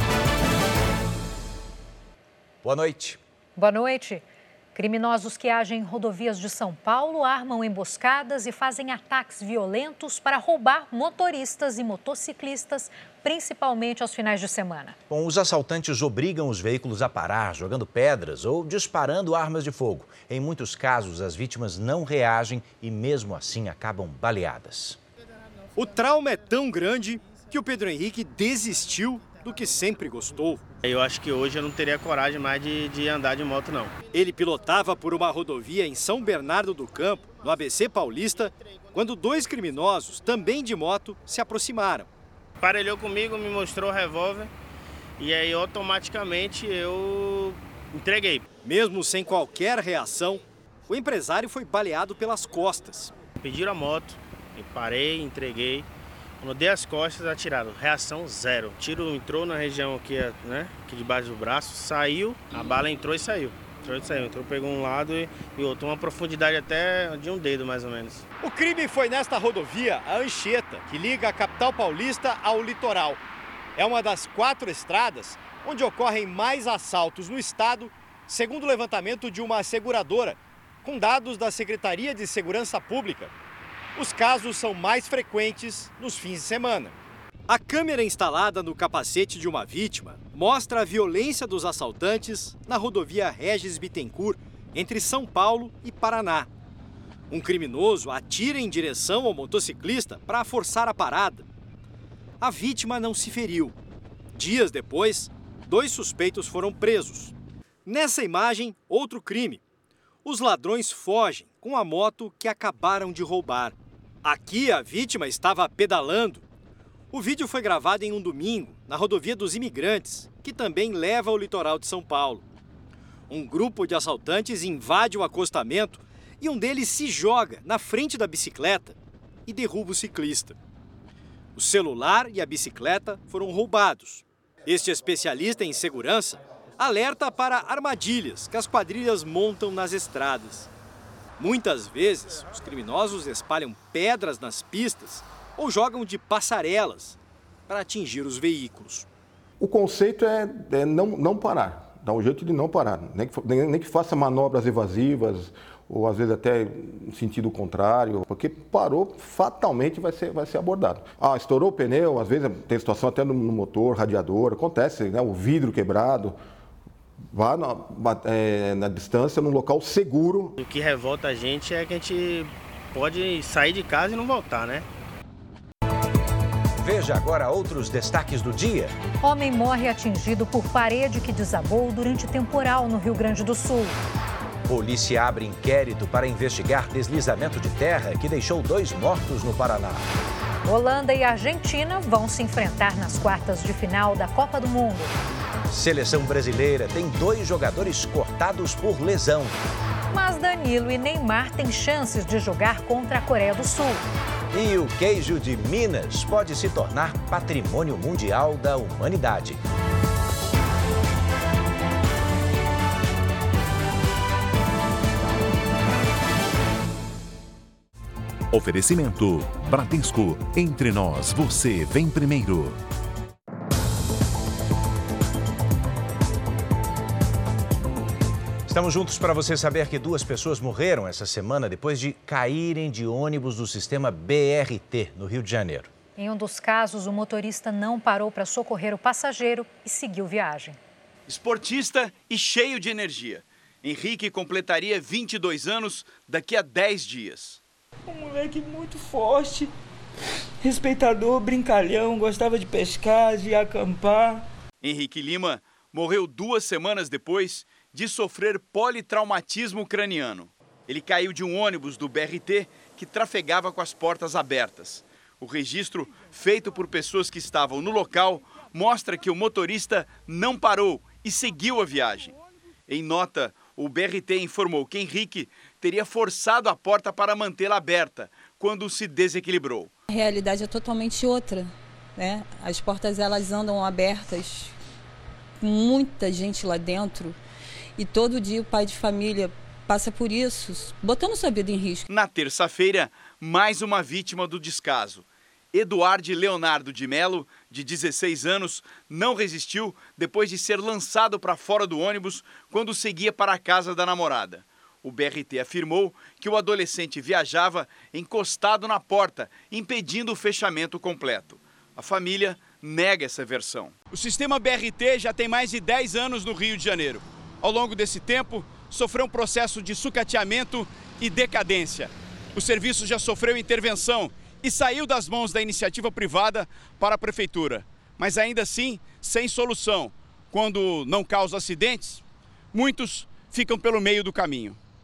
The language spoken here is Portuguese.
Boa noite. Boa noite. Criminosos que agem em rodovias de São Paulo armam emboscadas e fazem ataques violentos para roubar motoristas e motociclistas, principalmente aos finais de semana. Bom, os assaltantes obrigam os veículos a parar, jogando pedras ou disparando armas de fogo. Em muitos casos, as vítimas não reagem e, mesmo assim, acabam baleadas. O trauma é tão grande que o Pedro Henrique desistiu do que sempre gostou. Eu acho que hoje eu não teria coragem mais de, de andar de moto, não. Ele pilotava por uma rodovia em São Bernardo do Campo, no ABC Paulista, quando dois criminosos, também de moto, se aproximaram. Parelhou comigo, me mostrou o revólver e aí automaticamente eu entreguei. Mesmo sem qualquer reação, o empresário foi baleado pelas costas. Pediram a moto, eu parei, entreguei. Quando dei as costas, atiraram. Reação zero. O tiro entrou na região aqui, né? Aqui debaixo do braço, saiu, a bala entrou e saiu. Entrou e saiu. Entrou, pegou um lado e, e outro. Uma profundidade até de um dedo, mais ou menos. O crime foi nesta rodovia, a Anchieta, que liga a capital paulista ao litoral. É uma das quatro estradas onde ocorrem mais assaltos no estado, segundo o levantamento de uma seguradora, com dados da Secretaria de Segurança Pública. Os casos são mais frequentes nos fins de semana. A câmera instalada no capacete de uma vítima mostra a violência dos assaltantes na rodovia Regis Bittencourt, entre São Paulo e Paraná. Um criminoso atira em direção ao motociclista para forçar a parada. A vítima não se feriu. Dias depois, dois suspeitos foram presos. Nessa imagem, outro crime. Os ladrões fogem com a moto que acabaram de roubar. Aqui a vítima estava pedalando. O vídeo foi gravado em um domingo, na rodovia dos Imigrantes, que também leva ao litoral de São Paulo. Um grupo de assaltantes invade o acostamento e um deles se joga na frente da bicicleta e derruba o ciclista. O celular e a bicicleta foram roubados. Este especialista em segurança alerta para armadilhas que as quadrilhas montam nas estradas. Muitas vezes, os criminosos espalham pedras nas pistas ou jogam de passarelas para atingir os veículos. O conceito é, é não, não parar, dá um jeito de não parar, nem que, nem, nem que faça manobras evasivas ou às vezes até no sentido contrário, porque parou, fatalmente vai ser, vai ser abordado. Ah, estourou o pneu, às vezes tem situação até no, no motor, radiador, acontece, né? o vidro quebrado vá na, é, na distância, num local seguro. O que revolta a gente é que a gente pode sair de casa e não voltar, né? Veja agora outros destaques do dia. Homem morre atingido por parede que desabou durante temporal no Rio Grande do Sul. Polícia abre inquérito para investigar deslizamento de terra que deixou dois mortos no Paraná. Holanda e Argentina vão se enfrentar nas quartas de final da Copa do Mundo. Seleção brasileira tem dois jogadores cortados por lesão. Mas Danilo e Neymar têm chances de jogar contra a Coreia do Sul. E o queijo de Minas pode se tornar patrimônio mundial da humanidade. Oferecimento: Bradesco. Entre nós, você vem primeiro. Estamos juntos para você saber que duas pessoas morreram essa semana depois de caírem de ônibus do sistema BRT no Rio de Janeiro. Em um dos casos, o motorista não parou para socorrer o passageiro e seguiu viagem. Esportista e cheio de energia. Henrique completaria 22 anos daqui a 10 dias. Um moleque muito forte, respeitador, brincalhão, gostava de pescar, de acampar. Henrique Lima morreu duas semanas depois de sofrer politraumatismo craniano. Ele caiu de um ônibus do BRT que trafegava com as portas abertas. O registro, feito por pessoas que estavam no local, mostra que o motorista não parou e seguiu a viagem. Em nota, o BRT informou que Henrique teria forçado a porta para mantê-la aberta quando se desequilibrou. A realidade é totalmente outra. Né? As portas elas andam abertas, muita gente lá dentro. E todo dia o pai de família passa por isso, botando sua vida em risco. Na terça-feira, mais uma vítima do descaso. Eduardo Leonardo de Melo, de 16 anos, não resistiu depois de ser lançado para fora do ônibus quando seguia para a casa da namorada. O BRT afirmou que o adolescente viajava encostado na porta, impedindo o fechamento completo. A família nega essa versão. O sistema BRT já tem mais de 10 anos no Rio de Janeiro. Ao longo desse tempo, sofreu um processo de sucateamento e decadência. O serviço já sofreu intervenção e saiu das mãos da iniciativa privada para a prefeitura. Mas ainda assim, sem solução. Quando não causa acidentes, muitos ficam pelo meio do caminho.